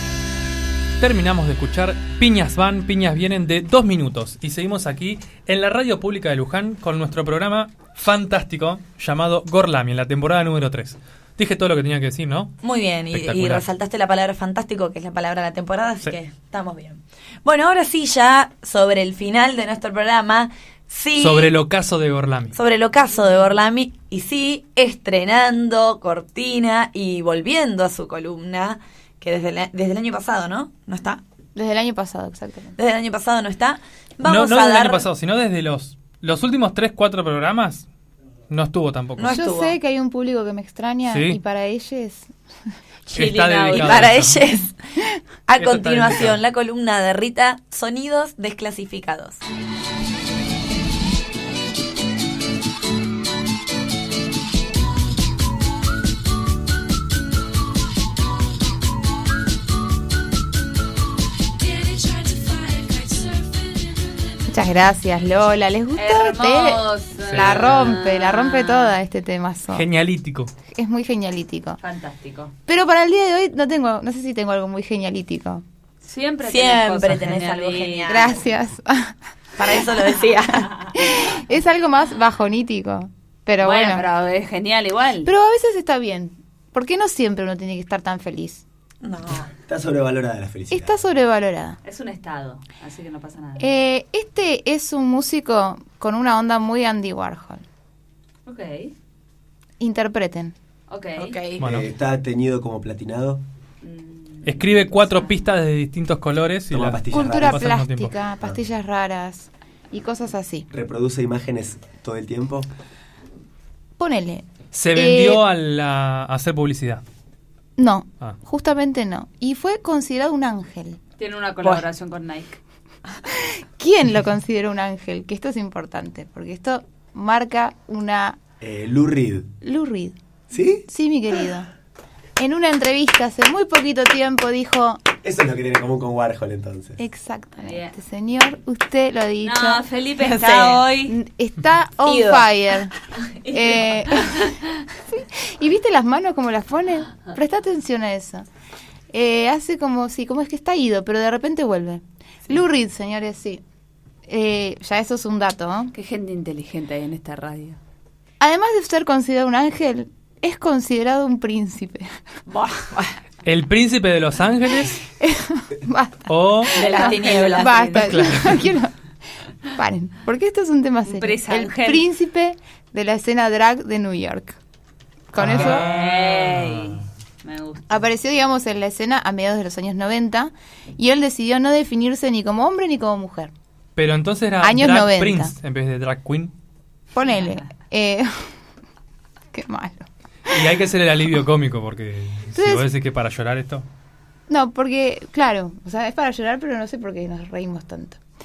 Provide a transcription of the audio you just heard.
terminamos de escuchar Piñas van, Piñas vienen de dos minutos. Y seguimos aquí en la radio pública de Luján con nuestro programa fantástico llamado Gorlami, en la temporada número 3. Dije todo lo que tenía que decir, ¿no? Muy bien, y, y Espectacular. resaltaste la palabra fantástico, que es la palabra de la temporada, así Sí. que estamos bien. Bueno, ahora sí, ya sobre el final de nuestro programa, sí. Sobre el ocaso de Gorlami. sobre el ocaso de Borlami, y sí, estrenando Cortina y volviendo a su columna, que desde, el a- desde el año pasado, ¿no? ¿No está? Desde el año pasado, exactamente. Desde el año pasado no está. no Vamos no a desde el dar... año pasado, sino desde los, los últimos 3, 4 programas. No estuvo tampoco. Yo sé que hay un público que me extraña Sí. y para ellos... Está dedicado y a para eso. ellas, a Esto está dedicado. continuación, la columna de Rita, sonidos desclasificados. Muchas gracias, Lola. ¿Les gustó? Hermosa. Te- La rompe, la rompe toda este temazo. Genialítico. Es muy genialítico. Fantástico. Pero para el día de hoy no tengo, no sé si tengo algo muy genialítico. Siempre, Siempre tenés, cosas tenés algo geniales. genial. Gracias. Para eso lo decía. es algo más bajonítico. Pero Bueno, bueno. pero es genial igual. Pero a veces está bien. Porque no siempre uno tiene que estar tan feliz. No. Está sobrevalorada la felicidad. Está sobrevalorada. Es un estado, así que no pasa nada. Eh, este es un músico con una onda muy Andy Warhol. Ok, Interpreten. ok. Bueno. Mm. Eh, está teñido como platinado. Escribe cuatro pistas de distintos colores y Toma la pastillas Cultura pasan al mismo tiempo. plástica, pastillas raras y cosas así. Reproduce imágenes todo el tiempo. Ponele. Se vendió Eh, a, la- a hacer publicidad. No, Ah. justamente no. Y fue considerado un ángel. Tiene una colaboración con Nike. ¿Quién lo considera un ángel? Que esto es importante, porque esto marca una... Eh, Lou Reed. Lou Reed. ¿Sí? Sí, mi querido. En una entrevista hace muy poquito tiempo dijo, Eso es lo que tiene en común con Warhol entonces. exactamente, señor, usted lo ha dicho. No, Felipe está hoy. Está on Ido. fire. Eh, y viste las manos como las pone. Presta atención a eso. Eh, hace como, sí, como es que está ido, pero de repente vuelve. Lou Reed, señores, sí. Eh, ya eso es un dato. ¿no? Qué gente inteligente hay en esta radio. Además de ser considerado un ángel, es considerado un príncipe. ¿El príncipe de Los Ángeles Basta. o De las tinieblas. Ah, Basta. Claro. no quiero- Paren, porque esto es un tema serio. El presángel. príncipe de la escena drag de New York. Con Ah. eso Ey, me gusta. apareció, digamos, en la escena a mediados de los años 90 y él decidió no definirse ni como hombre ni como mujer. Pero entonces era Años Drag 90. Prince en vez de Drag Queen. Ponele. eh, qué malo. Y hay que hacer el alivio cómico porque si Entonces- vos decís que para llorar esto. No, porque, claro, o sea, es para llorar, pero no sé por qué nos reímos tanto.